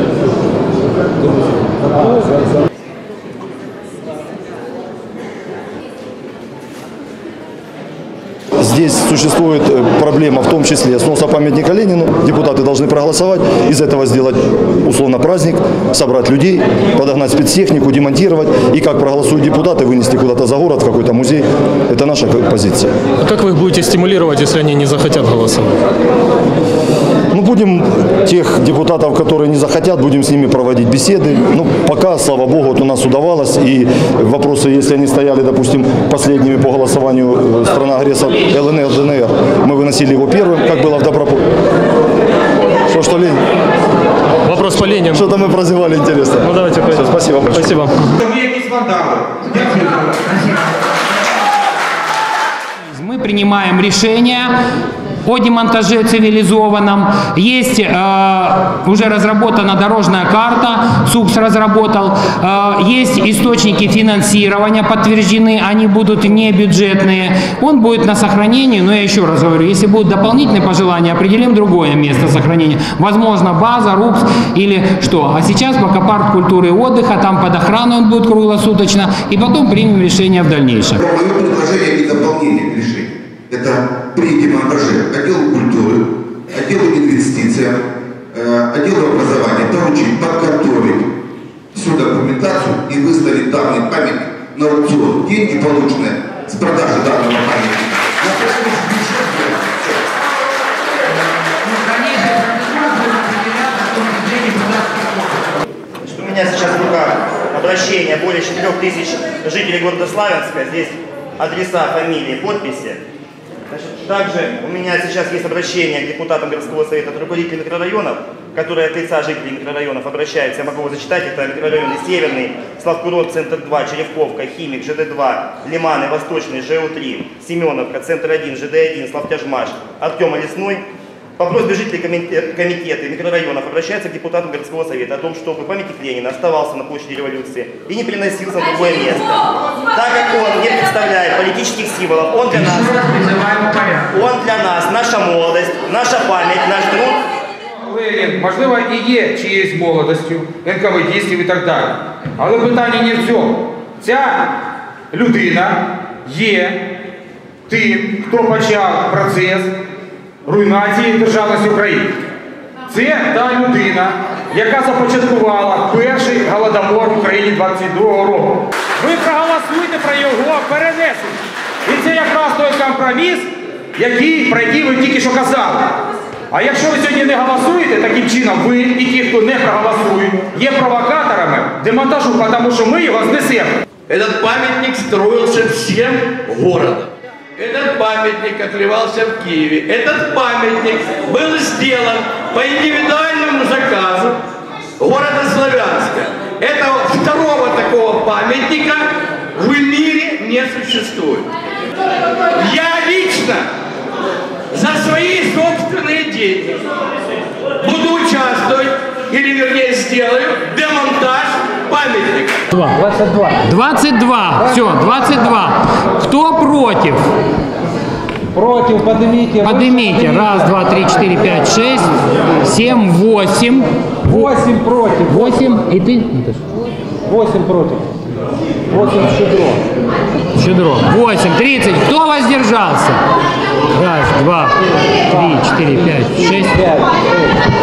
Здесь существует э, проблема, в том числе сноса памятника Ленину. Депутаты должны проголосовать, из этого сделать условно праздник, собрать людей, подогнать спецтехнику, демонтировать. И как проголосуют депутаты, вынести куда-то за город, в какой-то музей. Это наша позиция. А как вы их будете стимулировать, если они не захотят голосовать? Ну, будем тех депутатов, которые не захотят, будем с ними проводить беседы. Ну, пока, слава богу, вот у нас удавалось. И вопросы, если они стояли, допустим, последними по голосованию э, страна-агрессор ЛНР, ДНР, мы выносили его первым, как было в Доброполе. Что, что, Лень? Вопрос по Ленину. Что-то мы прозевали, интересно. Ну давайте. Все, спасибо большое. Спасибо. Мы принимаем решение о демонтаже цивилизованном. Есть уже разработана дорожная карта, СУКС разработал. Есть источники финансирования подтверждены, они будут не бюджетные. Он будет на сохранении, но я еще раз говорю, если будут дополнительные пожелания, определим другое место сохранения. Возможно, база, РУПС или что. А сейчас пока парк культуры и отдыха, там под охраной он будет круглосуточно, и потом примем решение в дальнейшем. Мое предложение и дополнение к решению. Это при демонтаже отделу культуры, отделу инвестициям, э, отделу образования поручить подготовить всю документацию и выставить данный памятник на аукцион. Деньги, полученные с продажи данного памятника, направить в бюджет города. Всё. Значит, у меня сейчас в руках обращение более 4 тысяч жителей города Славянска. Здесь адреса, фамилии, подписи. Также у меня сейчас есть обращение к депутатам городского совета от руководителей микрорайонов, которые от лица жителей микрорайонов обращаются. Я могу его зачитать. Это микрорайоны Северный, Славкурот, Центр 2, Черевковка, Химик, ЖД-2, Лиманы, Восточный, ЖУ-3, Семеновка, Центр 1, ЖД-1, Славтяжмаш, Артема Лесной. Вопрос жителей комитета и микрорайонов обращается к депутату городского совета о том, чтобы памятник Ленина оставался на площади революции и не приносился в другое место. Так как он не представляет политических символов, он для нас, он для нас, наша молодость, наша память, наш труд Можливо, і є чьей молодостью НКВД і так далі. Але питання не в цьому. Ця людина є тим, кто начал процесс? Руйнації державності України. Це та людина, яка започаткувала перший голодомор в Україні 22-го року. Ви проголосуйте про його перенесення. І це якраз той компроміс, який, про який ви тільки що казали. А якщо ви сьогодні не голосуєте, таким чином ви і ті, хто не проголосують, є провокаторами демонтажу, тому що ми його знесемо. Этот памятник строился всем городом. Этот памятник отливался в Киеве. Этот памятник был сделан по индивидуальному заказу города Славянска. Этого второго такого памятника в мире не существует. Я лично за свои собственные деньги буду участвовать, или вернее сделаю, 22. 22. Все, 22. Кто против? Против, поднимите. Поднимите. Раз, два, три, четыре, пять, шесть, семь, восемь. Восемь против. Восемь. И ты? Восемь против. Восемь щедро. Щедро. Восемь. Тридцать. Кто воздержался? Раз, два, три, четыре, пять, шесть.